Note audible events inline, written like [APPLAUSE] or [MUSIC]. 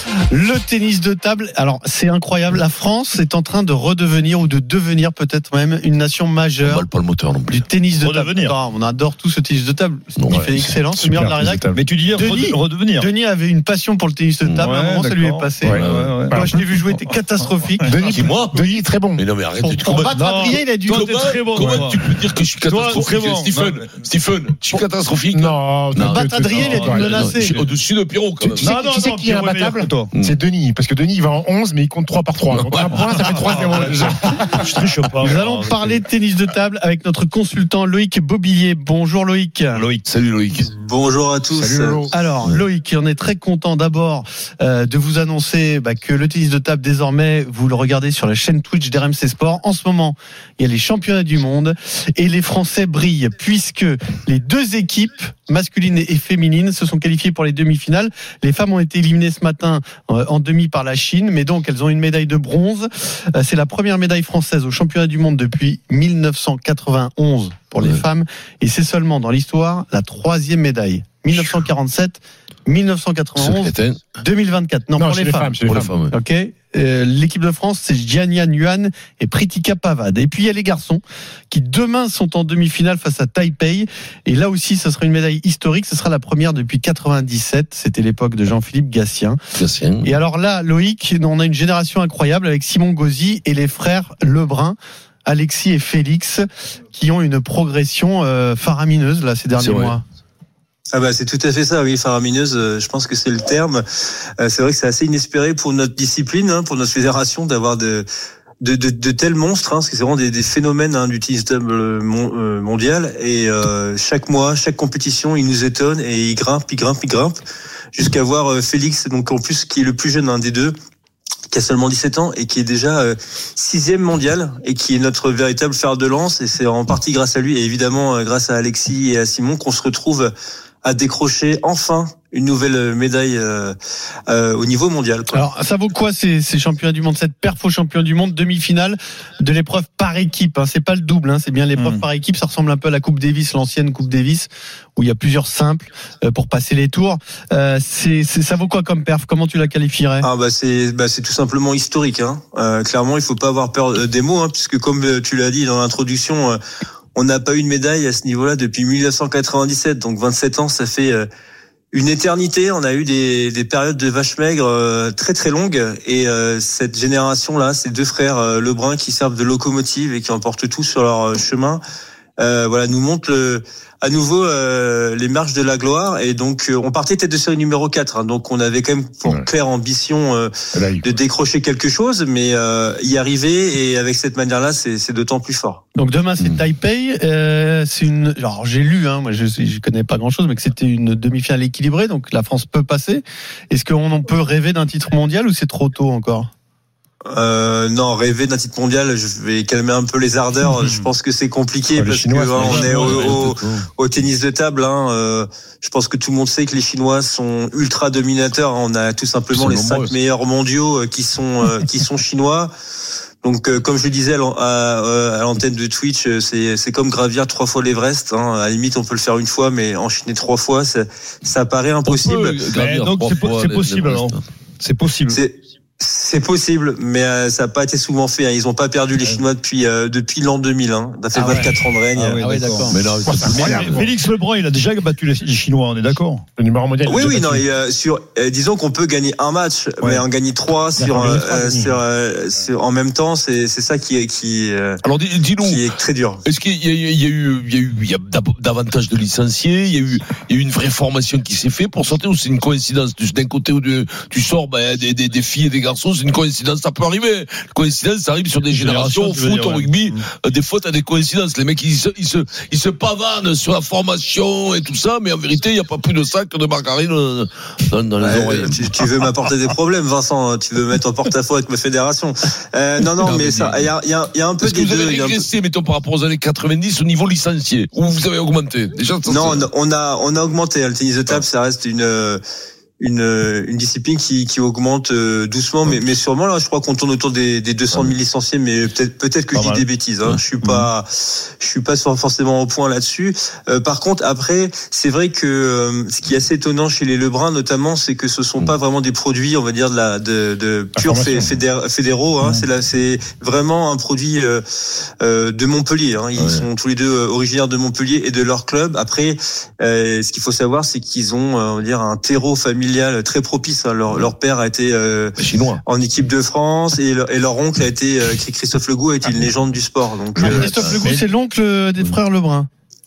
Le tennis de table, alors c'est incroyable. La France est en train de redevenir ou de devenir peut-être même une nation On majeure vale pas le moteur non plus. du tennis de table. Redevenir. Ah, on adore tout ce tennis de table. Non, Il ouais, fait c'est excellent, c'est le meilleur de la rédac. Mais tu dis hier, Denis. rede- redevenir. Ah, Denis avait une passion pour le tennis de table. à un Ouais, moment, ça lui est d'accord. passé. Ouais, ouais, ouais. Moi, je l'ai vu jouer, il était catastrophique. Denis, moi Denis, très bon. Mais non, mais arrête, Pour, tu pour comment- battre non. Adrien, il a dû. Toi, Comment, t'es très bon, comment toi. tu peux dire que je suis Toi, catastrophique très bon. Stephen, Non, mais- Stephen, je suis logique. Non, Non, Batadrier, Batadrier, il est non, menacé. Je suis Au-dessus de Pierrot, quand Tu, même. tu sais, tu sais qui est Pierrot est meilleur imbattable que toi. Mm. C'est Denis, parce que Denis il va en 11, mais il compte 3 [LAUGHS] par 3. Donc un point, ça fait Ah, 3-0 déjà. Je triche pas. Nous allons parler de tennis de table avec notre consultant Loïc Bobillier. Bonjour Loïc. Loïc. Salut Loïc. Bonjour à tous. Salut Lolo. Alors Loïc, on est très content d'abord euh, de vous annoncer bah, que le tennis de table désormais vous le regardez sur la chaîne Twitch d'RMC Sport. En ce moment, il y a les championnats du monde et les Français brillent puisque les deux équipes masculines et féminines se sont qualifiées pour les demi-finales. Les femmes ont été éliminées ce matin euh, en demi par la Chine, mais donc elles ont une médaille de bronze. Euh, C'est la première médaille française au championnat du monde depuis 1991 pour les Ouais. femmes et c'est seulement dans l'histoire la troisième médaille. 1947, 1991, 2024. Non, Non, pour chez les les femmes. femmes, chez les Pour les femmes. femmes, ouais. Ok. Euh, L'équipe de France, c'est Giannia Nguyen et Pritika Pavade. Et puis il y a les garçons qui demain sont en demi-finale face à Taipei. Et là aussi, ce sera une médaille historique. Ce sera la première depuis 97. C'était l'époque de Jean-Philippe Gatien. Gatien. Et alors là, Loïc, on a une génération incroyable avec Simon Gauzy et les frères Lebrun. Alexis et Félix qui ont une progression euh, faramineuse là ces derniers C'est vrai. mois. Ah bah c'est tout à fait ça, oui, faramineuse, euh, je pense que c'est le terme. Euh, C'est vrai que c'est assez inespéré pour notre discipline, hein, pour notre fédération, d'avoir de, de, de, de tels monstres, hein, parce que c'est vraiment des, des phénomènes hein, du tennis table euh, mon- euh, mondial. Et euh, chaque mois, chaque compétition, ils nous étonnent et ils grimpent, ils grimpent, ils grimpent, jusqu'à voir euh, Félix, donc en plus qui est le plus jeune hein, des deux qui a seulement 17 ans et qui est déjà euh, sixième mondial et qui est notre véritable fer de lance et c'est en partie grâce à lui et évidemment euh, grâce à Alexis et à Simon qu'on se retrouve à décrocher enfin une nouvelle euh, médaille euh, euh, au niveau mondial. quoi. Alors, ça vaut quoi ces, ces championnats du monde Cette perf aux champions du monde, demi-finale de l'épreuve par équipe. Hein. C'est pas le double, hein. c'est bien l'épreuve Mm. par équipe. Ça ressemble un peu à la Coupe Davis, l'ancienne Coupe Davis, où il y a plusieurs simples euh, pour passer les tours. Euh, c'est, c'est- ça vaut quoi comme perf Comment tu la qualifierais Ah bah c'est bah c'est tout simplement historique. Hein. Euh, clairement, il faut pas avoir peur euh, des mots, hein, puisque comme euh, tu l'as dit dans l'introduction, euh, on n'a pas eu de médaille à ce niveau-là depuis 1997. Donc 27 ans, ça fait euh, une éternité. On a eu des, des périodes de vaches maigres euh, très très longues. Et euh, cette génération-là, ces deux frères euh, Lebrun qui servent de locomotive et qui emportent tout sur leur euh, chemin. Euh, voilà, nous montre le- à nouveau euh, les marches de la gloire et donc euh, on partait tête de série numéro 4 hein, donc on avait quand même pour Ouais. claire ambition euh, Elle a eu. de décrocher quelque chose mais euh, y arriver et avec cette manière-là c'est c'est d'autant plus fort. Donc demain c'est Mm. Taipei. Euh, c'est une. Alors j'ai lu, hein, moi je je connais pas grand chose, mais que c'était une demi-finale équilibrée, donc la France peut passer. Est-ce qu'on en peut rêver d'un titre mondial ou c'est trop tôt encore Euh, non, rêver d'un titre mondial, je vais calmer un peu les ardeurs. Je pense que c'est compliqué Ah, les parce Chinois, que c'est hein, les on est Chinois, au- au, au tennis de table. Hein, euh, je pense que tout le monde sait que les Chinois sont ultra dominateurs. hein. On a tout simplement Ils sont les nombreux. cinq meilleurs mondiaux euh, qui sont [LAUGHS] euh, qui sont chinois. Donc, euh, comme je le disais à l'an- à, euh, à l'antenne de Twitch, euh, c'est c'est comme gravir trois fois l'Everest. Hein. À la limite, on peut le faire une fois, mais enchaîner trois fois, ça, ça paraît impossible. Mais Euh, ben, donc, c'est po- c'est possible, alors. C'est possible. C'est c'est possible, mais euh, ça n'a pas été souvent fait. hein. Ils n'ont pas perdu les Chinois depuis euh, depuis l'an 2000. Hein. Ça fait Ah ouais. 24 ans de règne. Ah ouais, d'accord. Mais là, C'est Mais incroyable. Félix Lebrun, il a déjà battu les Chinois, on est d'accord Le numéro mondial. il Oui, a oui, déjà non, battu. et, euh, sur, euh, disons qu'on peut gagner un match, Ouais. mais en gagner trois Il a sur, perdu les euh, trois euh, derniers. sur, euh, sur- en même temps, c'est c'est ça qui est qui, euh, Alors, dis- dis-nous. qui est très dur. Est-ce qu'il y, a- il y a eu, il y a eu, il y a d'ab- davantage de licenciés, il y a eu, il y a eu une vraie formation qui s'est faite pour sortir ou c'est une coïncidence Tu- D'un côté ou de, tu sors ben, des, des, des filles et des garçons, c'est une coïncidence, ça peut arriver. Coïncidence, ça arrive sur des générations, au Génération, tu veux foot, dire, au ouais. rugby, Mm. euh, des fautes à des coïncidences. Les mecs, ils se, ils se, ils se pavanent sur la formation et tout ça, mais en vérité, il n'y a pas plus de ça que de margarine euh, dans, dans les Ouais, oreilles. tu, tu veux m'apporter des problèmes, Vincent. hein. Tu veux mettre en porte-à-faux avec ma fédération. Euh, non, non, Non, mais mais ça, il y a, il y a- il y a un peu Est-ce que des vous deux. il avez y a un peu- régressé, mettons, par rapport aux années 90 au niveau licencié Ou vous avez augmenté Déjà, ça, Non, c'est- on- on a on a augmenté. hein. Le tennis de table, ça reste une euh, une, euh, une discipline qui, qui augmente euh, doucement, mais, mais sûrement là, je crois qu'on tourne autour des, des 200 000 licenciés, mais peut-être peut-être que Pas je dis mal. des bêtises. Hein. Je suis pas je suis pas sur- forcément au point là-dessus. Euh, par contre, après, c'est vrai que euh, ce qui est assez étonnant chez les Lebrun, notamment, c'est que ce sont pas vraiment des produits, on va dire de la de, de pure formation. fédér- fédéraux. Hein. C'est là, c'est vraiment un produit. euh, euh, de Montpellier. hein. Ils sont tous les deux euh, originaires de Montpellier et de leur club. Après, euh, ce qu'il faut savoir, c'est qu'ils ont, euh, on va dire, un terreau familial très propice. hein. Leur, leur père a été euh, chinois. en équipe de France et, leur- et leur oncle a été Ah euh, Christophe Legault a été une légende du sport. Donc, euh, Christophe Legout, c'est l'oncle des frères Lebrun.